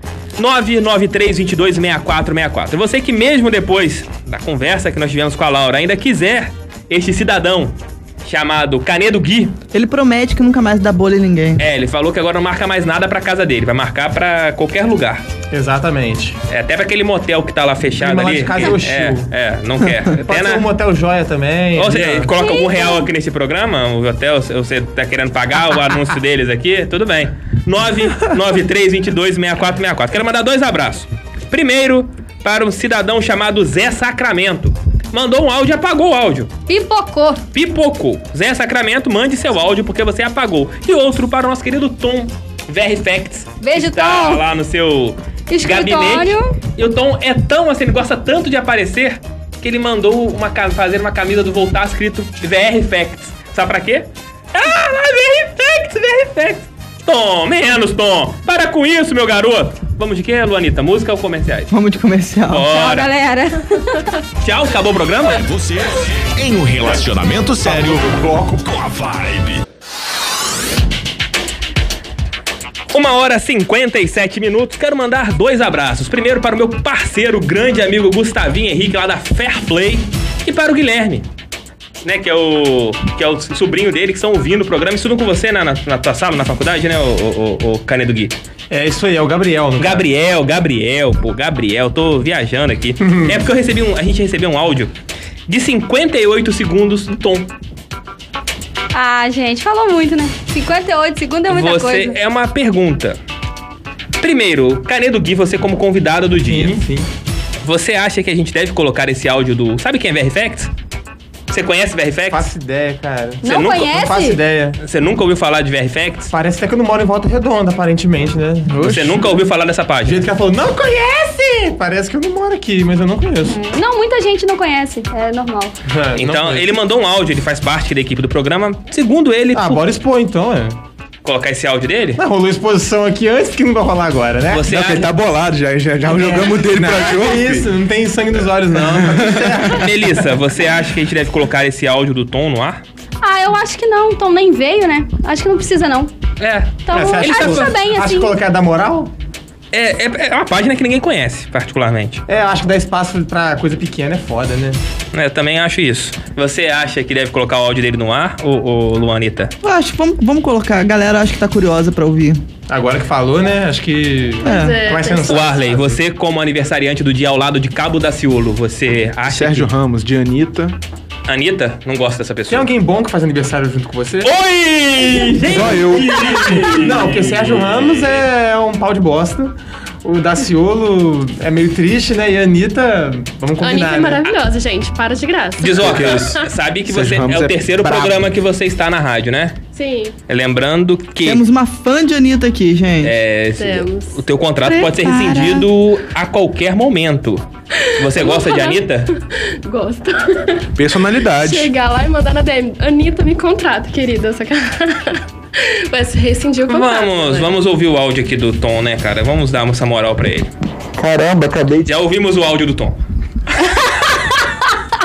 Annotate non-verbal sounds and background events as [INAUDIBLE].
993226464. Você que mesmo depois da conversa que nós tivemos com a Laura ainda quiser este cidadão chamado Canedo Gui. Ele promete que nunca mais dá bolha em ninguém. É, ele falou que agora não marca mais nada pra casa dele, vai marcar pra qualquer lugar. Exatamente. É, até pra aquele motel que tá lá fechado Irmão lá ali. de casa é o Chiu. é, é, não quer. [LAUGHS] Pode até ser na, um motel joia também. Ou né? você coloca um real aqui nesse programa, o hotel, se você tá querendo pagar o anúncio deles aqui, tudo bem. 993226464. Quero mandar dois abraços. Primeiro, para um cidadão chamado Zé Sacramento. Mandou um áudio e apagou o áudio. Pipocou. Pipocou. Zé Sacramento, mande seu áudio porque você apagou. E outro para o nosso querido Tom VR Facts. Beijo, que tá Tom. lá no seu gabinete. Escritório. E o Tom é tão assim, ele gosta tanto de aparecer que ele mandou uma ca- fazer uma camisa do Voltar escrito VR Facts. Sabe pra quê? Ah, VR Facts, VR Facts. Tom, menos Tom. Para com isso, meu garoto. Vamos de quê, Luanita? Música ou [LAUGHS] comerciais? Vamos de comercial. Bora. Tchau, galera. Tchau, acabou o programa? Você Em um relacionamento sério, Tá bloco com a vibe. Uma hora e 57 minutos, quero mandar dois abraços. Primeiro para o meu parceiro, grande amigo Gustavinho Henrique, lá da Fair Play, e para o Guilherme, né, que é o que é o sobrinho dele, que estão ouvindo o programa. Estudam com você né, na, na, na tua sala, na faculdade, né, o, o, o Canedo Gui? É isso aí, é o Gabriel. no caso. Gabriel, Gabriel, pô, Gabriel, tô viajando [LAUGHS] aqui. é porque eu recebi um, a gente recebeu um áudio de 58 segundos do Tom. Ah, gente, falou muito, né? 58 segundos é muita você coisa. é uma pergunta. Primeiro, Canedo Gui, você como convidado do dia. Enfim. Você acha que a gente deve colocar esse áudio do. Sabe quem é VRFX? Você conhece VRFX? Faço ideia, cara. Você Não nunca- conhece? Não faço ideia. Você nunca ouviu falar de VRFX? Parece até que eu não moro em Volta Redonda, aparentemente, né? Você nunca ouviu falar dessa Do página? jeito que ela falou, não conhece! Parece que eu não moro aqui, mas eu não conheço. Não, muita gente não conhece. É normal. É, não Então, conheço. ele mandou um áudio, ele faz parte da equipe do programa. Segundo ele. Ah, por- bora expor então, é. Colocar esse áudio dele? [LAUGHS] Não, rolou exposição aqui antes que não vai rolar agora, né? Você Não, porque acha- ele tá bolado já, já, já jogamos dele Não, pra que jogo. isso, não tem sangue nos olhos, [LAUGHS] não. Melissa, você acha que a gente deve colocar esse áudio do Tom no ar? Ah, eu acho que não. Tom nem veio, né? Acho que não precisa, não. É. Então, É, você acha acho que que- tá bem, Acho assim. que colocar da moral? É, é, é uma página que ninguém conhece, particularmente. É, acho que dar espaço pra coisa pequena é foda, né? Eu também acho isso. Você acha que deve colocar o áudio dele no ar, ô, ô Luanita? Eu acho, vamos, vamos colocar. A galera acho que tá curiosa pra ouvir. Agora que falou, né? Acho que. É. Vai O Arley, você como aniversariante do dia ao lado de Cabo Daciolo, você acha Sérgio Ramos, de Anitta. que... Anitta não gosta dessa Tem pessoa? alguém bom que faz aniversário junto com você? Oi! Gente! Só eu. [LAUGHS] Não, porque Sérgio Ramos é um pau de bosta. O Daciolo é meio triste, né? E a Anitta, vamos A Anitta combinar. é né? maravilhosa, gente. Para de graça. Dizoca, sabe que você Sérgio Ramos é o é terceiro brabo. programa que você está na rádio, né? Sim. Lembrando que Temos uma fã de Anitta aqui, gente. é, Temos. o teu contrato pode ser Prepara. rescindido a qualquer momento. Você gosta de Anitta? [LAUGHS] Gosto. Personalidade. Chegar lá e mandar na DM. Anitta, me contrata, querida. [LAUGHS] Sacanagem. Vai se rescindir o contrato. Vamos, né? vamos ouvir o áudio aqui do Tom, né, cara? Vamos dar essa moral pra ele. Caramba, acabei de. Já ouvimos o áudio do Tom.